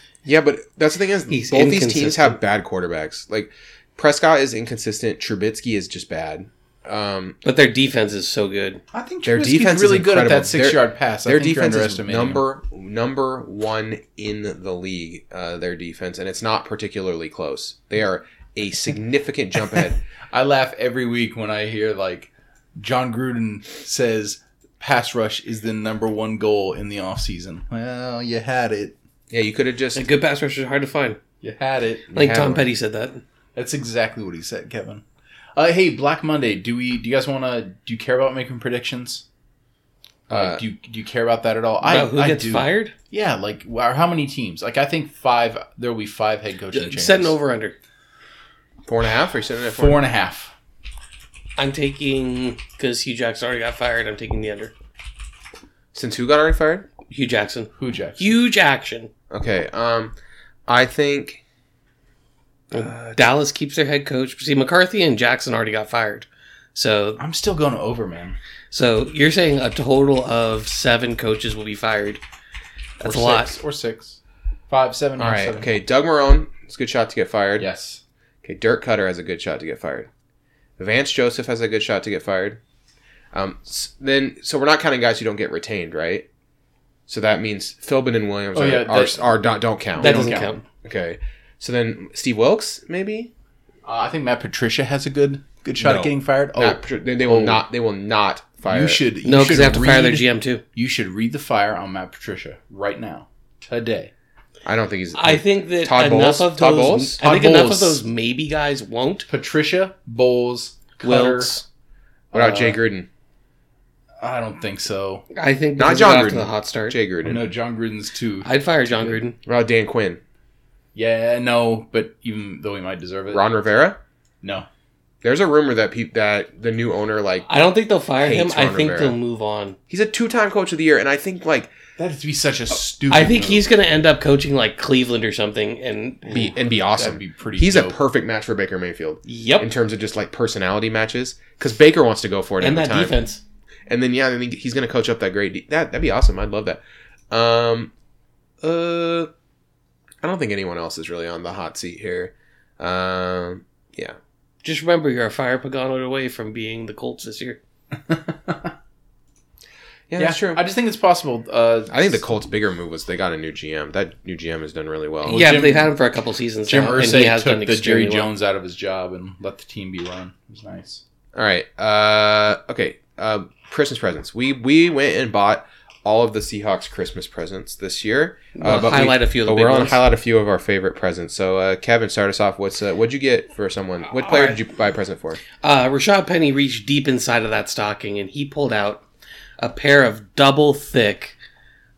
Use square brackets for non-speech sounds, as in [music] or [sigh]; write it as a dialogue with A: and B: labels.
A: Yeah, but that's the thing is
B: He's
A: both these teams
B: inconsistent.
A: have bad quarterbacks. Like Prescott is inconsistent. Trubisky is just bad. Um,
B: But their defense is so good.
C: I think
A: Their
C: Trubisky's
A: defense is
C: really good at
A: incredible.
C: that six yard pass. I
A: their
C: think you're
A: defense is
C: underestimating him.
A: number number one in the league. Uh, their defense, and it's not particularly close. They are
B: [laughs]
A: a significant jump ahead.
C: I laugh every week when I hear like John Gruden says pass rush is the number one goal in the offseason. Well, you had it.
A: Yeah, you could have just
B: A good pass rusher is hard to find.
C: You had it.
B: I think
A: had
B: Tom
A: one.
B: Petty said that.
C: That's exactly what he said, Kevin. Uh, hey, Black Monday. Do we? Do you guys want to? Do you care about making predictions?
A: Uh,
C: Like, do you, do you care about that at all?
B: About who
C: I
B: gets
C: do.
B: fired?
C: Yeah, like wow, how many teams? Like I think five. There will be five head coaching changes.
B: Set an over under.
A: four and a half. Or you sitting at four.
C: four and a half.
B: I'm taking because Hugh Jackson already got fired. I'm taking the under.
A: Since who got already fired?
B: Hugh Jackson.
C: Who Jack?
B: Huge action.
A: Okay. Um, I think
C: Uh,
B: Dallas keeps their head coach. See, McCarthy and Jackson already got fired. So,
C: I'm still going over, man.
B: so you're saying a total of seven coaches will be fired? That's
C: or
B: a lot.
C: Six, or six, five, seven.
A: all
C: or
A: right.
C: seven.
A: Okay, Doug Marone. It's a good shot to get fired.
C: Yes.
A: Okay, Dirk Cutter has a good shot to get fired. Vance Joseph has a good shot to get fired. Um, s- then so we're not counting guys who don't get retained, right? So that means Philbin and Williams
C: Oh,
A: are,
C: yeah,
A: are,
C: that-
A: are not, don't count.
B: That
C: don't
B: doesn't count.
C: count.
A: okay. So then Steve Wilkes maybe.
C: Uh, I think Matt Patricia has a good good shot
A: No.
C: at getting fired. Oh,
A: Not- they, they will
C: Oh.
A: not. They will not fire.
C: you should you
B: No, because
C: should
B: they have to fire their
C: read-
B: GM too.
C: You should read the fire on Matt Patricia right now, today.
A: I don't think he's.
B: I think that
A: Todd
B: enough
A: Bowles?
B: of
A: Todd
B: those.
A: Bowles?
B: I think
C: Todd
B: enough of
C: Bowles.
B: those maybe guys won't.
C: Patricia Bowles Cutter.
B: Wilkes.
A: what about
C: uh,
A: Jay Gruden?
C: I don't think so.
B: I think
A: Not
B: because
A: John
B: they got off to
A: Gruden.
B: the hot start.
A: Jay Gruden.
C: No, John Gruden's too.
B: I'd fire John Gruden.
A: What about Dan Quinn?
C: Yeah, no, but even though he might deserve it,
A: Ron Rivera.
C: no.
A: There's a rumor that peop that the new owner like
B: I don't think they'll fire him.
A: Hates
B: I
A: Ron
B: think
A: Rivera.
B: they'll move on.
A: he's a two-time coach of the year, and I think like
C: That'd be such a stupid.
B: I think
C: move.
B: he's going to end up coaching like Cleveland or something. And
A: be and be awesome.
C: That'd be pretty.
A: He's
C: dope.
A: a perfect match for Baker Mayfield in
B: yep,
A: terms of just like personality matches because Baker wants to go for it
B: and
A: every
B: that
A: time.
B: defense.
A: And then yeah, I think he's going to coach up that great. De- that that'd be awesome. I'd love that. Um, uh, I don't think anyone else is really on the hot seat here. Um, yeah,
B: Just remember, you're a fire Pagano away from being the Colts this year.
A: yeah,
C: yeah,
A: that's true.
C: I
A: I,
C: just think it's possible. Uh,
A: think the Colts' bigger move was they got a new GM. That new GM has done really well.
C: Well,
B: yeah,
C: Jim-
B: but they've had him for a couple seasons.
C: Jim
B: now,
C: Irsay took the
B: extremely
C: Jerry
B: well.
C: Jones out of his job and let the team be run. It was nice.
A: All right. Uh, okay. Uh, Christmas presents. We we went and bought all of the Seahawks Christmas presents this year. Uh,
B: Well,
A: but we-
B: highlight a few of the
A: But
B: big
A: we're on
B: ones.
A: highlight a few of our favorite presents. So uh, Kevin, start us off. What's uh, what'd you get for someone? What player did you buy a present for?
B: Uh, Rashad Penny reached deep inside of that stocking and he pulled out a pair of double thick,